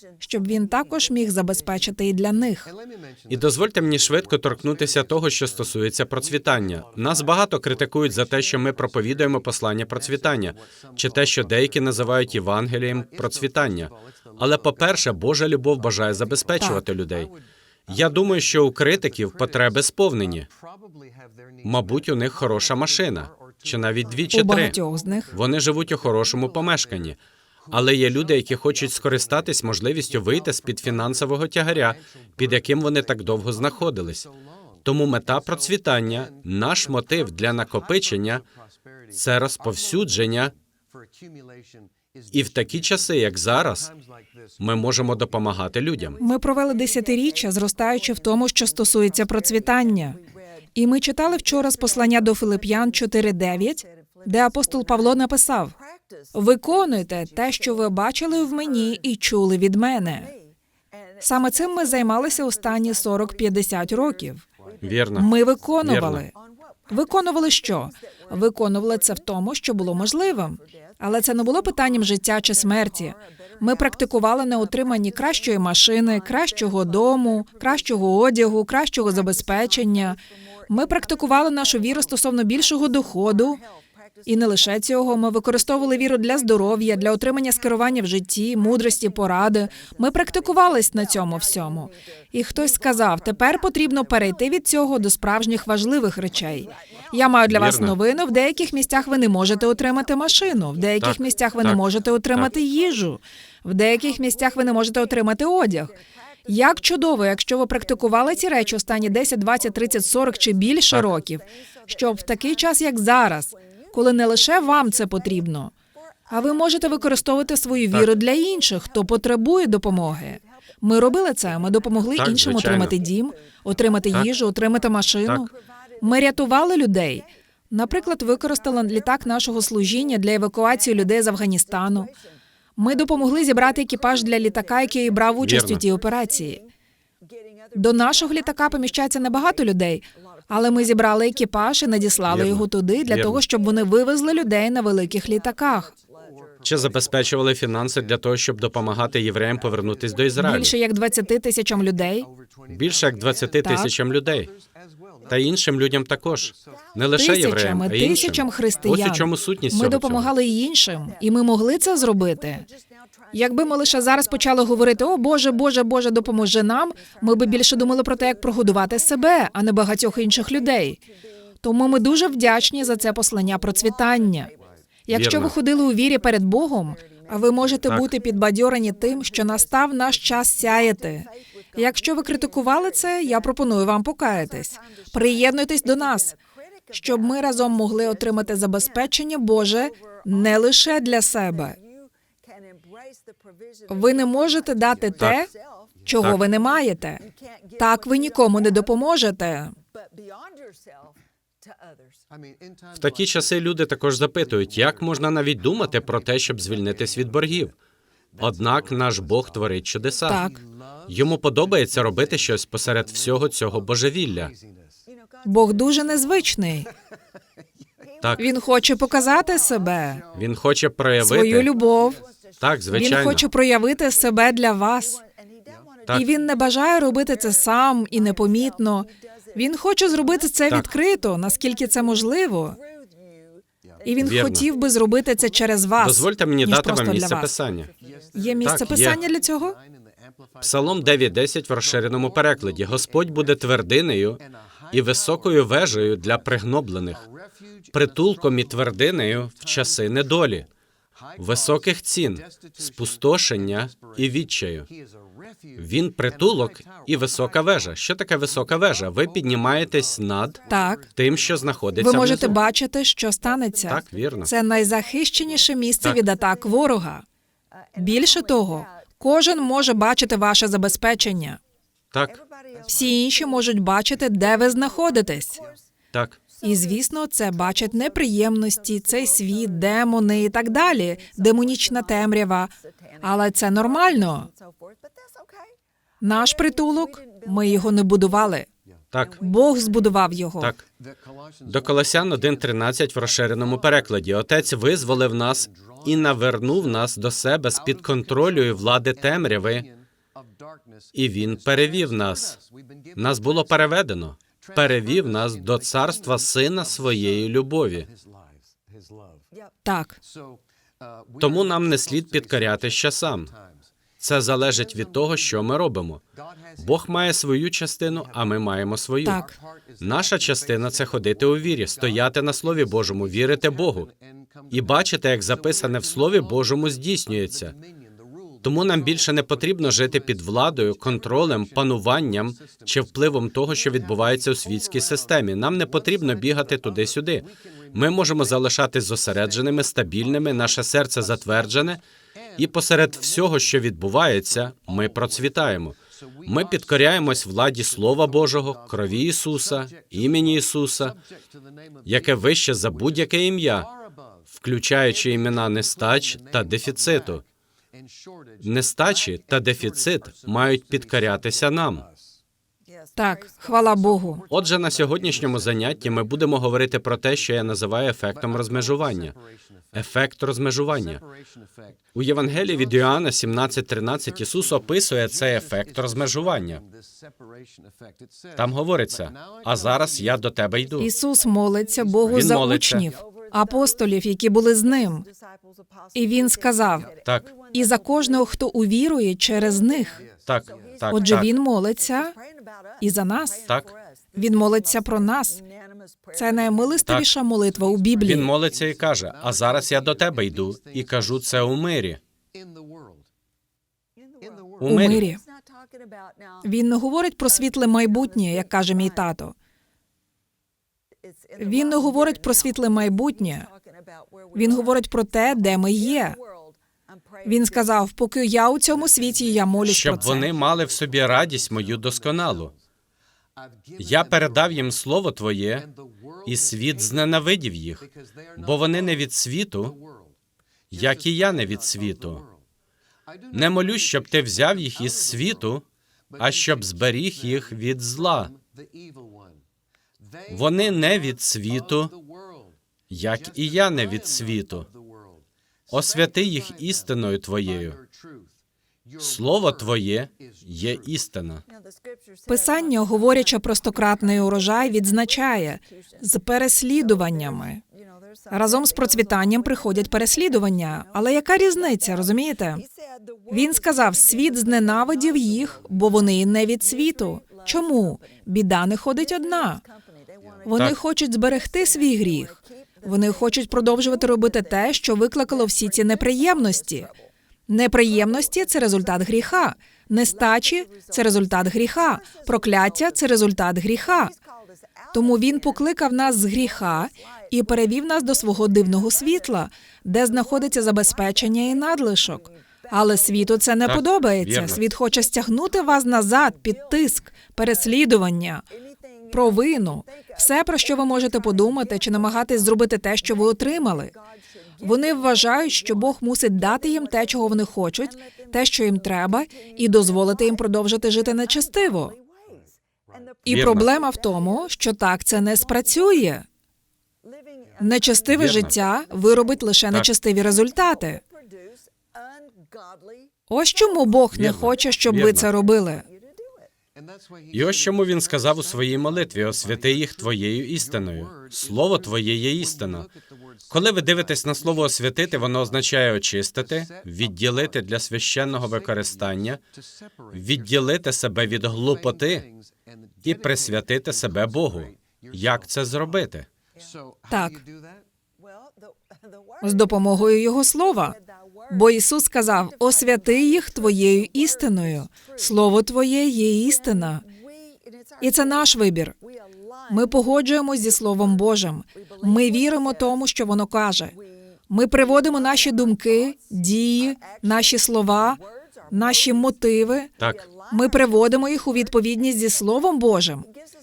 щоб він також міг забезпечити і для них. І дозвольте мені швидко торкнутися того, що стосується процвітання. Нас багато критикують за те, що ми проповідуємо послання процвітання, чи те, що деякі називають Євангелієм процвітання. Але, по-перше, Божа любов бажає забезпечувати людей. Я думаю, що у критиків потреби сповнені. Мабуть, у них хороша машина, чи навіть дві чи У три. багатьох з них Вони живуть у хорошому помешканні. Але є люди, які хочуть скористатись можливістю вийти з під фінансового тягаря, під яким вони так довго знаходились. Тому мета процвітання, наш мотив для накопичення це розповсюдження. І в такі часи, як зараз, ми можемо допомагати людям. Ми провели десятиріччя, зростаючи в тому, що стосується процвітання. І ми читали вчора з послання до Филип'ян 4.9, де апостол Павло написав: Виконуйте те, що ви бачили в мені і чули від мене. Саме цим ми займалися останні 40-50 років. Вірно. Ми виконували. Вірно. Виконували що? Виконували це в тому, що було можливим. Але це не було питанням життя чи смерті. Ми практикували на отриманні кращої машини, кращого дому, кращого одягу, кращого забезпечення. Ми практикували нашу віру стосовно більшого доходу. І не лише цього, ми використовували віру для здоров'я, для отримання скерування в житті, мудрості, поради. Ми практикувались на цьому всьому. І хтось сказав: тепер потрібно перейти від цього до справжніх важливих речей. Я маю для вас Вірно. новину. В деяких місцях ви не можете отримати машину, в деяких Так, місцях ви не так, можете отримати їжу, в деяких місцях ви не можете отримати одяг. Як чудово, якщо ви практикували ці речі останні 10, 20, 30, 40 чи більше років, щоб в такий час, як зараз, коли не лише вам це потрібно, а ви можете використовувати свою віру для інших, хто потребує допомоги. Ми робили це. Ми допомогли Так, іншим звичайно. отримати дім, отримати Так. їжу, отримати машину. Ми рятували людей. Наприклад, використали літак нашого служіння для евакуації людей з Афганістану. Ми допомогли зібрати екіпаж для літака, який брав участь Вірно. у тій операції. До нашого літака поміщається небагато людей, але ми зібрали екіпаж і надіслали Вірно. його туди для Вірно. того, щоб вони вивезли людей на великих літаках. Чи забезпечували фінанси для того, щоб допомагати євреям повернутись до Ізраїлю? Більше як 20 тисячам людей. Більше як 20 тисячам людей. Та іншим людям також. Не лише євреям, а іншим. тисячам християн. Ось у чому сутність Ми всього допомагали й іншим, і ми могли це зробити. Якби ми лише зараз почали говорити: О Боже, Боже, Боже, допоможи нам. Ми би більше думали про те, як прогодувати себе, а не багатьох інших людей. Тому ми дуже вдячні за це послання процвітання. Якщо ви ходили у вірі перед Богом, а ви можете Так. бути підбадьорені тим, що настав наш час сяяти. Якщо ви критикували це, я пропоную вам покаятись. Приєднуйтесь до нас, щоб ми разом могли отримати забезпечення Боже не лише для себе. Ви не можете дати те, чого Так. ви не маєте. Так ви нікому не допоможете. В такі часи люди також запитують, як можна навіть думати про те, щоб звільнитись від боргів. Однак наш Бог творить чудеса. Так. Йому подобається робити щось посеред всього цього божевілля. Бог дуже незвичний. Так, Він хоче показати себе, він хоче проявити свою любов. Так, звичайно. Він хоче проявити себе для вас. Так. І він не бажає робити це сам і непомітно. Він хоче зробити це Так. відкрито, наскільки це можливо. І він Вірно. хотів би зробити це через вас. Дозвольте мені ніж дати вам місце писання. Є місце Так, є. писання для цього? Псалом 9.10 в розширеному перекладі. Господь буде твердинею і високою вежею для пригноблених, притулком і твердинею в часи недолі, високих цін, спустошення і відчаю. Він притулок і висока вежа. Що таке висока вежа? Ви піднімаєтесь над Так. тим, що знаходиться Ви можете внизу. бачити, що станеться. Так, вірно. Це найзахищеніше місце Так. від атак ворога. Більше того, кожен може бачити ваше забезпечення. Так, Всі інші можуть бачити, де ви знаходитесь. так. І звісно, це бачать неприємності, цей світ, демони і так далі, демонічна темрява. Але це нормально. Наш притулок, ми його не будували. Так, Бог збудував його. так. До Колосян 1.13 в розширеному перекладі. Отець визволив нас і навернув нас до себе з під контролю і влади темряви, і він перевів нас. Нас було переведено, перевів нас до царства сина своєї любові. Так, Тому нам не слід підкоряти часам. Це залежить від того, що ми робимо. Бог має свою частину, а ми маємо свою. Так. Наша частина це ходити у вірі, стояти на Слові Божому, вірити Богу і бачити, як записане в Слові Божому здійснюється. Тому нам більше не потрібно жити під владою, контролем, пануванням чи впливом того, що відбувається у світській системі. Нам не потрібно бігати туди-сюди. Ми можемо залишатись зосередженими, стабільними, наше серце затверджене, і посеред всього, що відбувається, ми процвітаємо. Ми підкоряємось владі Слова Божого, крові Ісуса, імені Ісуса, яке вище за будь-яке ім'я, включаючи імена нестач та дефіциту. Нестачі та дефіцит мають підкорятися нам. так, хвала Богу. Отже, на сьогоднішньому занятті ми будемо говорити про те, що я називаю ефектом розмежування. Ефект розмежування. У Євангелії від Іоанна 17.13 Ісус описує цей ефект розмежування. Там говориться: а зараз я до тебе йду. Ісус молиться Богу Він за молиться. учнів, апостолів, які були з ним. І він сказав: Так, і за кожного, хто увірує через них. так, так. Отже, так, він молиться і за нас. так. Він молиться про нас. Це наймилостивіша молитва у Біблії. Він молиться і каже: А зараз я до тебе йду і кажу це у мирі. У мирі. Він не говорить про світле майбутнє, як каже мій тато. Він не говорить про світле майбутнє. Він говорить про те, де ми є. Він сказав: поки я у цьому світі, я молюсь про щоб це. вони мали в собі радість мою досконалу. Я передав їм слово Твоє, і світ зненавидів їх, бо вони не від світу, як і я не від світу. Не молюсь, щоб ти взяв їх із світу, а щоб зберіг їх від зла. Вони не від світу, як і я не від світу. Освяти їх істиною Твоєю. Слово Твоє є істина. Писання, говорячи про стократний урожай, відзначає з переслідуваннями. Разом з процвітанням приходять переслідування. Але яка різниця, розумієте? Він сказав: світ зненавидів їх, бо вони не від світу. Чому? Біда не ходить одна. Вони Так. хочуть зберегти свій гріх. Вони хочуть продовжувати робити те, що викликало всі ці неприємності. Неприємності це результат гріха. Нестачі це результат гріха. Прокляття це результат гріха. Тому він покликав нас з гріха і перевів нас до свого дивного світла, де знаходиться забезпечення і надлишок. Але світу це не Так, подобається. вірно. Світ хоче стягнути вас назад під тиск, переслідування, провину, все, про що ви можете подумати, чи намагатись зробити те, що ви отримали. Вони вважають, що Бог мусить дати їм те, чого вони хочуть, те, що їм треба, і дозволити їм продовжити жити нечестиво. І Вірно. проблема в тому, що так це не спрацює. Нечестиве Вірно. життя виробить лише нечестиві результати. Ось чому Бог не хоче, щоб ви це робили. І ось чому він сказав у своїй молитві: освяти їх твоєю істиною. Слово твоє є істина. Коли ви дивитесь на слово освятити, воно означає очистити, відділити для священного використання, відділити себе від глупоти і присвятити себе Богу. Як це зробити? Так. З допомогою його слова. Бо Ісус сказав: освяти їх твоєю істиною. Слово Твоє є істина. І це наш вибір. Ми погоджуємось зі Словом Божим. Ми віримо тому, що воно каже. Ми приводимо наші думки, дії, наші слова, наші мотиви. Так, Ми приводимо їх у відповідність зі Словом Божим.